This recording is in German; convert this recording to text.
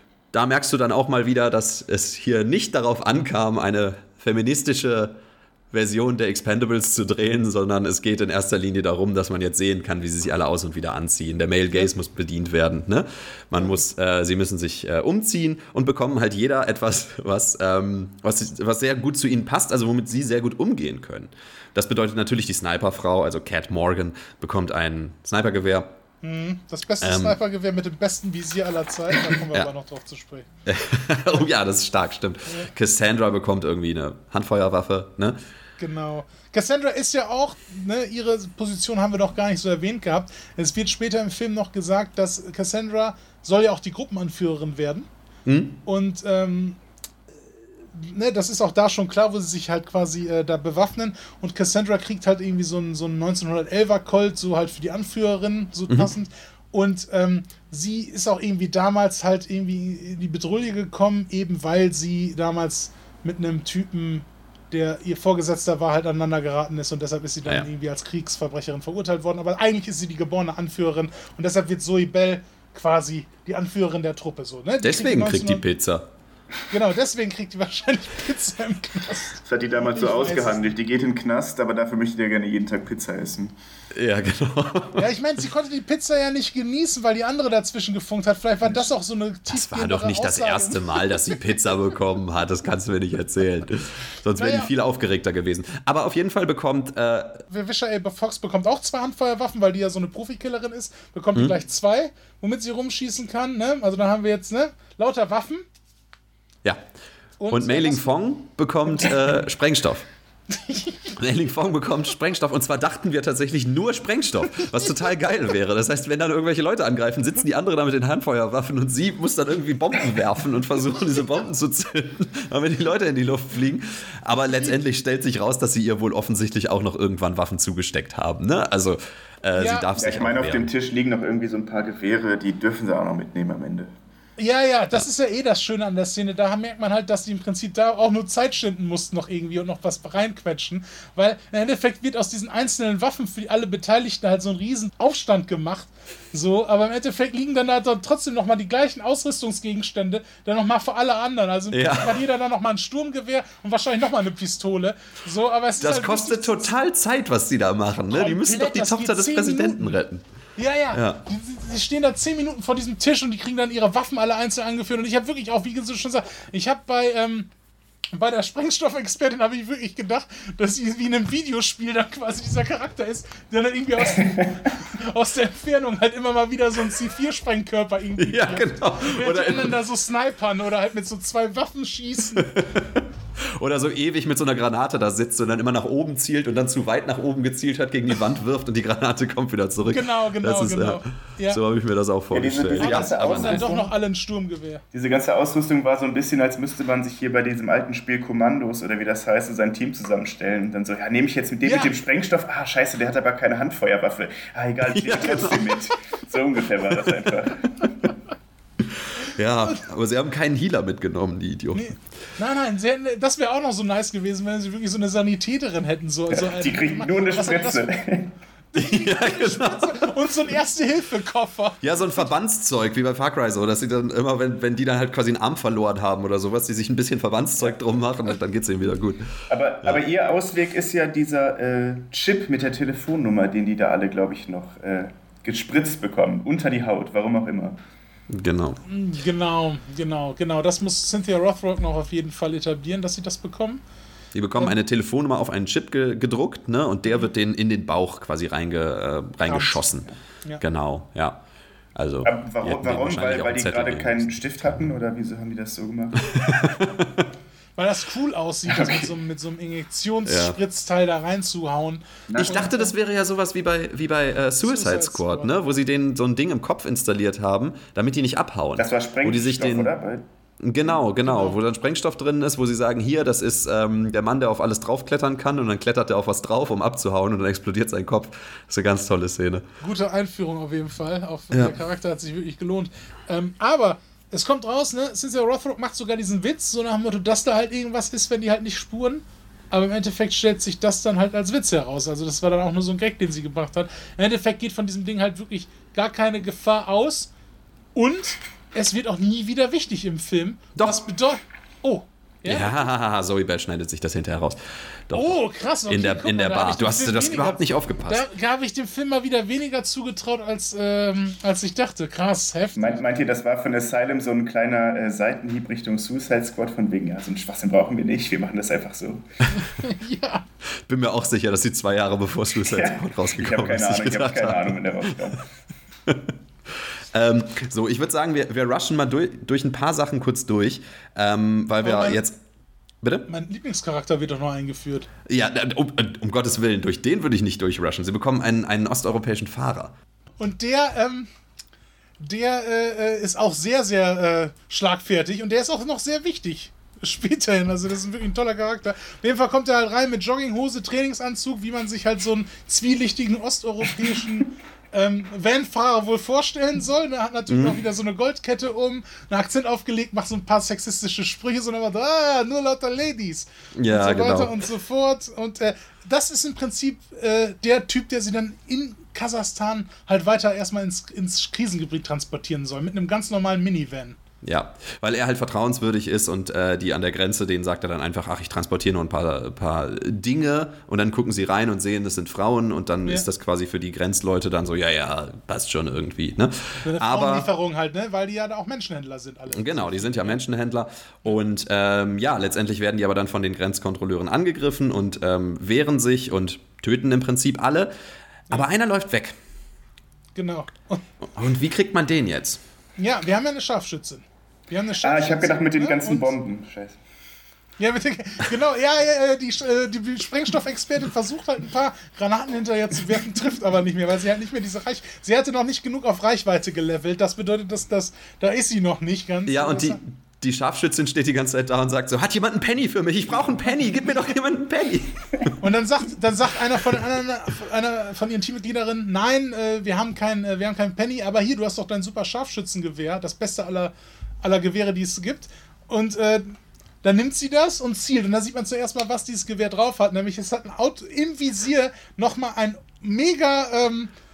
da merkst du dann auch mal wieder, dass es hier nicht darauf ankam, eine feministische Version der Expendables zu drehen, sondern es geht in erster Linie darum, dass man jetzt sehen kann, wie sie sich alle aus und wieder anziehen. Der Male Gaze muss bedient werden. Ne? Man muss, äh, sie müssen sich äh, umziehen und bekommen halt jeder etwas, was, ähm, was, was sehr gut zu ihnen passt, also womit sie sehr gut umgehen können. Das bedeutet natürlich, die Sniperfrau, also Cat Morgan, bekommt ein Snipergewehr. Mhm, das beste ähm, Snipergewehr mit dem besten Visier aller Zeiten, da kommen wir ja. aber noch drauf zu sprechen. oh ja, das ist stark, stimmt. Ja. Cassandra bekommt irgendwie eine Handfeuerwaffe, ne? Genau. Cassandra ist ja auch, ne, ihre Position haben wir noch gar nicht so erwähnt gehabt. Es wird später im Film noch gesagt, dass Cassandra soll ja auch die Gruppenanführerin werden. Mhm. Und ähm, ne, das ist auch da schon klar, wo sie sich halt quasi äh, da bewaffnen. Und Cassandra kriegt halt irgendwie so einen so 1911er Colt, so halt für die Anführerin, so mhm. passend. Und ähm, sie ist auch irgendwie damals halt irgendwie in die Bedrohung gekommen, eben weil sie damals mit einem Typen, der ihr Vorgesetzter war, halt aneinander geraten ist und deshalb ist sie dann ja. irgendwie als Kriegsverbrecherin verurteilt worden. Aber eigentlich ist sie die geborene Anführerin und deshalb wird Zoe Bell quasi die Anführerin der Truppe. So, ne? Deswegen kriegt die Pizza. Genau, deswegen kriegt die wahrscheinlich Pizza im Knast. Das hat die damals so ausgehandelt. Die geht in den Knast, aber dafür möchte die ja gerne jeden Tag Pizza essen. Ja, genau. Ja, ich meine, sie konnte die Pizza ja nicht genießen, weil die andere dazwischen gefunkt hat. Vielleicht war das auch so eine Das war doch nicht Aussage. das erste Mal, dass sie Pizza bekommen hat. Das kannst du mir nicht erzählen. Sonst wäre naja. die viel aufgeregter gewesen. Aber auf jeden Fall bekommt. Äh Wisher A. Fox bekommt auch zwei Handfeuerwaffen, weil die ja so eine Profikillerin ist. Bekommt hm. die gleich zwei, womit sie rumschießen kann. Ne? Also dann haben wir jetzt ne, lauter Waffen. Ja. Und, und Mei Ling Fong bekommt äh, Sprengstoff. Mei Fong bekommt Sprengstoff und zwar dachten wir tatsächlich nur Sprengstoff, was total geil wäre. Das heißt, wenn dann irgendwelche Leute angreifen, sitzen die anderen da mit den Handfeuerwaffen und sie muss dann irgendwie Bomben werfen und versuchen, diese Bomben zu zünden, wenn die Leute in die Luft fliegen. Aber letztendlich stellt sich raus, dass sie ihr wohl offensichtlich auch noch irgendwann Waffen zugesteckt haben. Ne? Also äh, ja. sie darf ja, sich Ich meine, auf dem Tisch liegen noch irgendwie so ein paar Gewehre, die dürfen sie auch noch mitnehmen am Ende. Ja, ja, das ja. ist ja eh das Schöne an der Szene. Da merkt man halt, dass die im Prinzip da auch nur Zeit schinden mussten noch irgendwie und noch was reinquetschen. Weil im Endeffekt wird aus diesen einzelnen Waffen für alle Beteiligten halt so ein riesen Aufstand gemacht. So, aber im Endeffekt liegen dann halt dann trotzdem nochmal die gleichen Ausrüstungsgegenstände dann nochmal für alle anderen. Also ja. hat jeder dann nochmal ein Sturmgewehr und wahrscheinlich nochmal eine Pistole. So, aber es das halt kostet total Zeit, was die da machen. Ne? Die müssen doch die Tochter des Präsidenten retten. Ja, ja. ja. Die, die, stehen da zehn Minuten vor diesem Tisch und die kriegen dann ihre Waffen alle einzeln angeführt. Und ich habe wirklich auch, wie du schon sagst, ich habe bei, ähm, bei der Sprengstoffexpertin habe ich wirklich gedacht, dass sie wie in einem Videospiel dann quasi dieser Charakter ist, der dann irgendwie aus, aus der Entfernung halt immer mal wieder so ein C4-Sprengkörper irgendwie. Ja, genau. Oder die anderen da so snipern oder halt mit so zwei Waffen schießen. Oder so ewig mit so einer Granate da sitzt und dann immer nach oben zielt und dann zu weit nach oben gezielt hat, gegen die Wand wirft und die Granate kommt wieder zurück. Genau, genau, ist, genau. Ja, So habe ich mir das auch vorgestellt. Ja, diese, diese aber dann doch noch alle ein Sturmgewehr. Diese ganze Ausrüstung war so ein bisschen, als müsste man sich hier bei diesem alten Spiel Kommandos oder wie das heißt, so sein Team zusammenstellen. Und dann so, ja, nehme ich jetzt mit dem ja. mit dem Sprengstoff. Ah, scheiße, der hat aber keine Handfeuerwaffe. Ah, egal, ich ja, genau. trotzdem mit. So ungefähr war das einfach. Ja, aber sie haben keinen Healer mitgenommen, die Idioten. Nee. Nein, nein, sie hätten, das wäre auch noch so nice gewesen, wenn sie wirklich so eine Sanitäterin hätten. So, so die kriegen nur eine Spritze. ja, genau. Und so ein Erste-Hilfe-Koffer. Ja, so ein Verbandszeug, wie bei Far Cry so, dass sie dann immer, wenn, wenn die dann halt quasi einen Arm verloren haben oder sowas, die sich ein bisschen Verbandszeug drum machen und dann geht es ihnen wieder gut. Aber, ja. aber ihr Ausweg ist ja dieser äh, Chip mit der Telefonnummer, den die da alle, glaube ich, noch äh, gespritzt bekommen, unter die Haut, warum auch immer. Genau. Genau, genau, genau. Das muss Cynthia Rothrock noch auf jeden Fall etablieren, dass sie das bekommen. Die bekommen eine Telefonnummer auf einen Chip ge gedruckt, ne? Und der wird denen in den Bauch quasi reinge äh, reingeschossen. Ja. Genau, ja. Also, warum? warum? Weil, weil die gerade keinen Stift hatten oder wieso haben die das so gemacht? weil das cool aussieht, okay. mit, so, mit so einem Injektionsspritzteil ja. da reinzuhauen. Ich dachte, das wäre ja sowas wie bei, wie bei äh, Suicide, Suicide Squad, Squad, ne? wo sie denen so ein Ding im Kopf installiert haben, damit die nicht abhauen. Das war Sprengstoff, wo die sich den, oder? Genau, genau, genau, wo dann Sprengstoff drin ist, wo sie sagen, hier, das ist ähm, der Mann, der auf alles draufklettern kann und dann klettert er auf was drauf, um abzuhauen und dann explodiert sein Kopf. Das ist eine ganz tolle Szene. Gute Einführung auf jeden Fall. Auch ja. der Charakter hat sich wirklich gelohnt. Ähm, aber es kommt raus, ne? Cynthia Rothrock macht sogar diesen Witz, so nach dem Motto, dass da halt irgendwas ist, wenn die halt nicht spuren. Aber im Endeffekt stellt sich das dann halt als Witz heraus. Also das war dann auch nur so ein Gag, den sie gebracht hat. Im Endeffekt geht von diesem Ding halt wirklich gar keine Gefahr aus. Und es wird auch nie wieder wichtig im Film. Doch. Was bedeutet. Oh, ja, ja Zoe Bell schneidet sich das hinterher raus. Doch, oh, krass. Okay, in der, in der Bar. Du hast das überhaupt nicht aufgepasst. Da habe ich dem Film mal wieder weniger zugetraut, als, ähm, als ich dachte. Krass, heftig. Meint, meint ihr, das war von Asylum so ein kleiner äh, Seitenhieb Richtung Suicide Squad von wegen, ja, so einen Schwachsinn brauchen wir nicht, wir machen das einfach so. ja. Bin mir auch sicher, dass die zwei Jahre bevor Suicide ja. Squad rausgekommen ist. Ich habe keine Ahnung, wenn der rauskam. Ähm, so, ich würde sagen, wir, wir rushen mal durch, durch ein paar Sachen kurz durch, ähm, weil wir mein, jetzt. Bitte? Mein Lieblingscharakter wird doch noch eingeführt. Ja, um, um Gottes Willen, durch den würde ich nicht durchrushen. Sie bekommen einen, einen osteuropäischen Fahrer. Und der, ähm, der äh, äh ist auch sehr, sehr äh, schlagfertig und der ist auch noch sehr wichtig späterhin. Also, das ist wirklich ein toller Charakter. Auf jeden Fall kommt er halt rein mit Jogginghose, Trainingsanzug, wie man sich halt so einen zwielichtigen osteuropäischen ähm, Van-Fahrer wohl vorstellen soll. Er hat natürlich mhm. auch wieder so eine Goldkette um, einen Akzent aufgelegt, macht so ein paar sexistische Sprüche, sondern macht, ah, nur lauter Ladies. Ja, und so weiter genau. und so fort. Und äh, das ist im Prinzip äh, der Typ, der sie dann in Kasachstan halt weiter erstmal ins, ins Krisengebiet transportieren soll, mit einem ganz normalen Minivan. Ja, weil er halt vertrauenswürdig ist und äh, die an der Grenze, denen sagt er dann einfach, ach, ich transportiere nur ein paar, paar Dinge und dann gucken sie rein und sehen, das sind Frauen und dann ja. ist das quasi für die Grenzleute dann so, ja, ja, passt schon irgendwie. Ne? Eine Aber Lieferung halt, ne? weil die ja auch Menschenhändler sind alle. Genau, die sind ja Menschenhändler und ähm, ja, letztendlich werden die aber dann von den Grenzkontrolleuren angegriffen und ähm, wehren sich und töten im Prinzip alle. Aber einer läuft weg. Genau. Und wie kriegt man den jetzt? Ja, wir haben ja eine Scharfschützin. Wir haben eine Ah, ich habe gedacht mit den ne? ganzen Bomben. Scheiße. Ja, bitte, genau, ja, ja, die, äh, die Sprengstoffexpertin versucht halt ein paar Granaten hinterher zu werfen, trifft aber nicht mehr, weil sie halt nicht mehr diese Reichweite. Sie hatte noch nicht genug auf Reichweite gelevelt. Das bedeutet, dass das, da ist sie noch nicht ganz. Ja, und die, die Scharfschützin steht die ganze Zeit da und sagt so: Hat jemand einen Penny für mich? Ich brauche einen Penny, gib mir doch jemand einen Penny. Und dann sagt, dann sagt einer von, einer, einer von ihren Teammitgliederinnen: Nein, äh, wir, haben kein, äh, wir haben keinen Penny, aber hier, du hast doch dein super Scharfschützengewehr, das beste aller, aller Gewehre, die es gibt. Und äh, dann nimmt sie das und zielt. Und da sieht man zuerst mal, was dieses Gewehr drauf hat. Nämlich, es hat ein Auto im Visier nochmal ein mega, ähm,